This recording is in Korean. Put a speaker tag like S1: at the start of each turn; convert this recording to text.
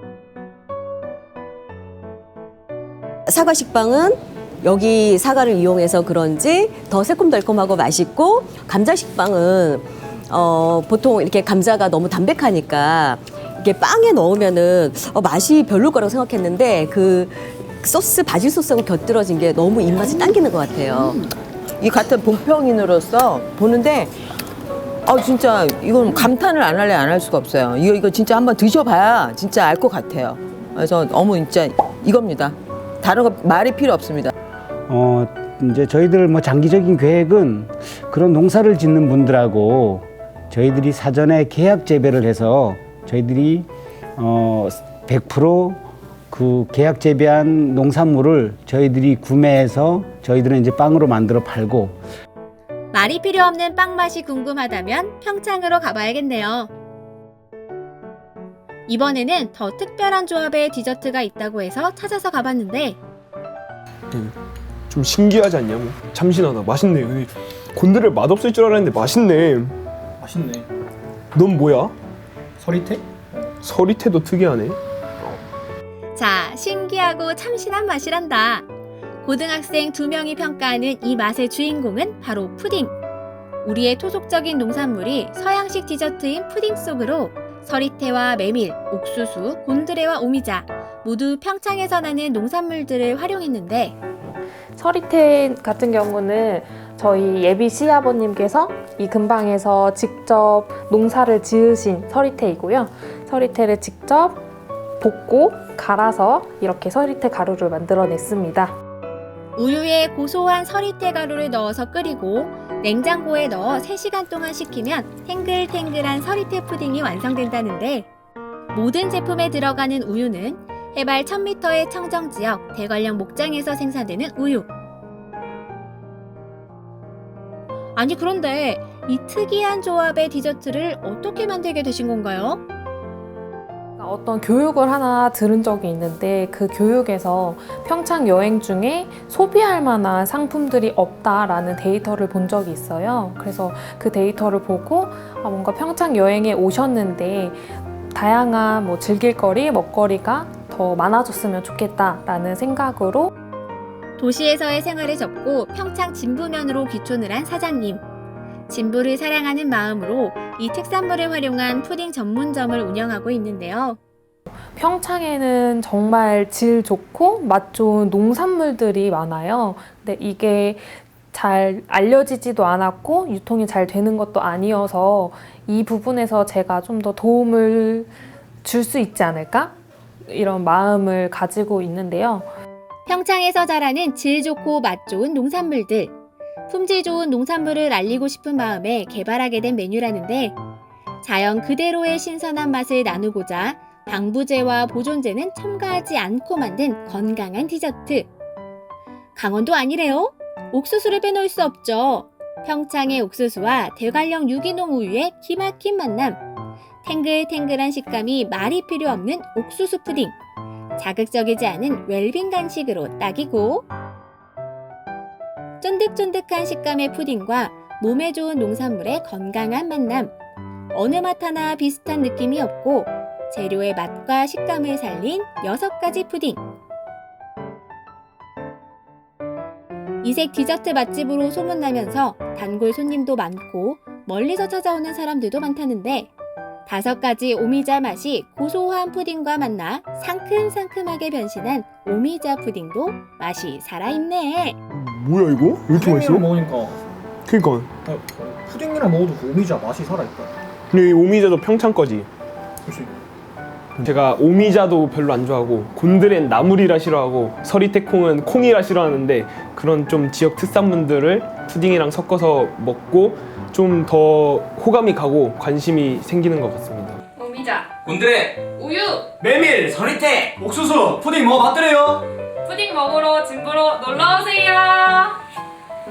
S1: 식빵은 여기 사과를 이용해서 그런지 더 새콤달콤하고 맛있고 감자 식빵은 어, 보통 이렇게 감자가 너무 담백하니까 이게 빵에 넣으면은 어, 맛이 별로일 거라고 생각했는데 그 소스 바질 소스하고 곁들여진 게 너무 입맛이 당기는 것 같아요.
S2: 이 같은 본평인으로서 보는데 아 진짜 이건 감탄을 안 할래 안 할 수가 없어요. 이거 이거 진짜 한번 드셔봐야 진짜 알 것 같아요. 그래서 너무 진짜 이겁니다. 다른 거 말이 필요 없습니다.
S3: 어 이제 저희들 뭐 장기적인 계획은 그런 농사를 짓는 분들하고 저희들이 사전에 계약 재배를 해서 저희들이 어 100%그 계약 재배한 농산물을 저희들이 구매해서 저희들은 이제 빵으로 만들어 팔고
S4: 말이 필요 없는 빵 맛이 궁금하다면 평창으로 가봐야겠네요. 이번에는 더 특별한 조합의 디저트가 있다고 해서 찾아서 가봤는데
S5: 좀 신기하지 않냐? 뭐. 잠시나다 맛있네. 근데 곤드레 맛없을 줄 알았는데 맛있네.
S6: 맛있네.
S5: 넌 뭐야?
S6: 서리태?
S5: 서리태도 특이하네.
S4: 자, 신기하고 참신한 맛이란다. 고등학생 두 명이 평가하는 이 맛의 주인공은 바로 푸딩. 우리의 토속적인 농산물이 서양식 디저트인 푸딩 속으로 서리태와 메밀, 옥수수, 곤드레와 오미자 모두 평창에서 나는 농산물들을 활용했는데
S7: 서리태 같은 경우는 저희 예비 시아버님께서 이 근방에서 직접 농사를 지으신 서리태이고요. 서리태를 직접 볶고 갈아서 이렇게 서리태 가루를 만들어냈습니다.
S4: 우유에 고소한 서리태 가루를 넣어서 끓이고 냉장고에 넣어 3시간 동안 식히면 탱글탱글한 서리태 푸딩이 완성된다는데 모든 제품에 들어가는 우유는 해발 1000m의 청정지역 대관령 목장에서 생산되는 우유. 아니 그런데 이 특이한 조합의 디저트를 어떻게 만들게 되신 건가요?
S7: 어떤 교육을 하나 들은 적이 있는데 그 교육에서 평창 여행 중에 소비할 만한 상품들이 없다라는 데이터를 본 적이 있어요. 그래서 그 데이터를 보고 아, 뭔가 평창 여행에 오셨는데 다양한 뭐 즐길거리, 먹거리가 더 많아졌으면 좋겠다라는 생각으로
S4: 도시에서의 생활을 접고 평창 진부면으로 귀촌을 한 사장님. 진부를 사랑하는 마음으로 이 특산물을 활용한 푸딩 전문점을 운영하고 있는데요.
S7: 평창에는 정말 질 좋고 맛 좋은 농산물들이 많아요. 근데 이게 잘 알려지지도 않았고 유통이 잘 되는 것도 아니어서 이 부분에서 제가 좀 더 도움을 줄 수 있지 않을까? 이런 마음을 가지고 있는데요.
S4: 평창에서 자라는 질 좋고 맛 좋은 농산물들. 품질 좋은 농산물을 알리고 싶은 마음에 개발하게 된 메뉴라는데 자연 그대로의 신선한 맛을 나누고자 방부제와 보존제는 첨가하지 않고 만든 건강한 디저트. 강원도 아니래요? 옥수수를 빼놓을 수 없죠. 평창의 옥수수와 대관령 유기농 우유의 기막힌 만남. 탱글탱글한 식감이 말이 필요 없는 옥수수 푸딩. 자극적이지 않은 웰빙 간식으로 딱이고 쫀득쫀득한 식감의 푸딩과 몸에 좋은 농산물의 건강한 만남 어느 맛 하나 비슷한 느낌이 없고 재료의 맛과 식감을 살린 여섯 가지 푸딩 이색 디저트 맛집으로 소문나면서 단골 손님도 많고 멀리서 찾아오는 사람들도 많다는데 다섯 가지 오미자 맛이 고소한 푸딩과 만나 상큼상큼하게 변신한 오미자 푸딩도 맛이 살아있네.
S5: 뭐야 이거? 왜 이렇게 맛있어?
S6: 푸딩이랑 먹으니까
S5: 그니까.
S6: 아, 푸딩이랑 먹어도 그 오미자 맛이 살아있다.
S5: 근데 이 오미자도 평창 거지.
S6: 그렇지.
S5: 제가 오미자도 별로 안 좋아하고 곤드레는 나물이라 싫어하고 서리태콩은 콩이라 싫어하는데 그런 좀 지역 특산물들을 푸딩이랑 섞어서 먹고 좀 더 호감이 가고 관심이 생기는 것 같습니다.
S8: 오미자,
S6: 곤드레,
S8: 우유,
S6: 메밀, 서리태, 옥수수, 푸딩 먹어봤더래요.
S8: 푸딩 먹으러 진부로 놀러 오세요.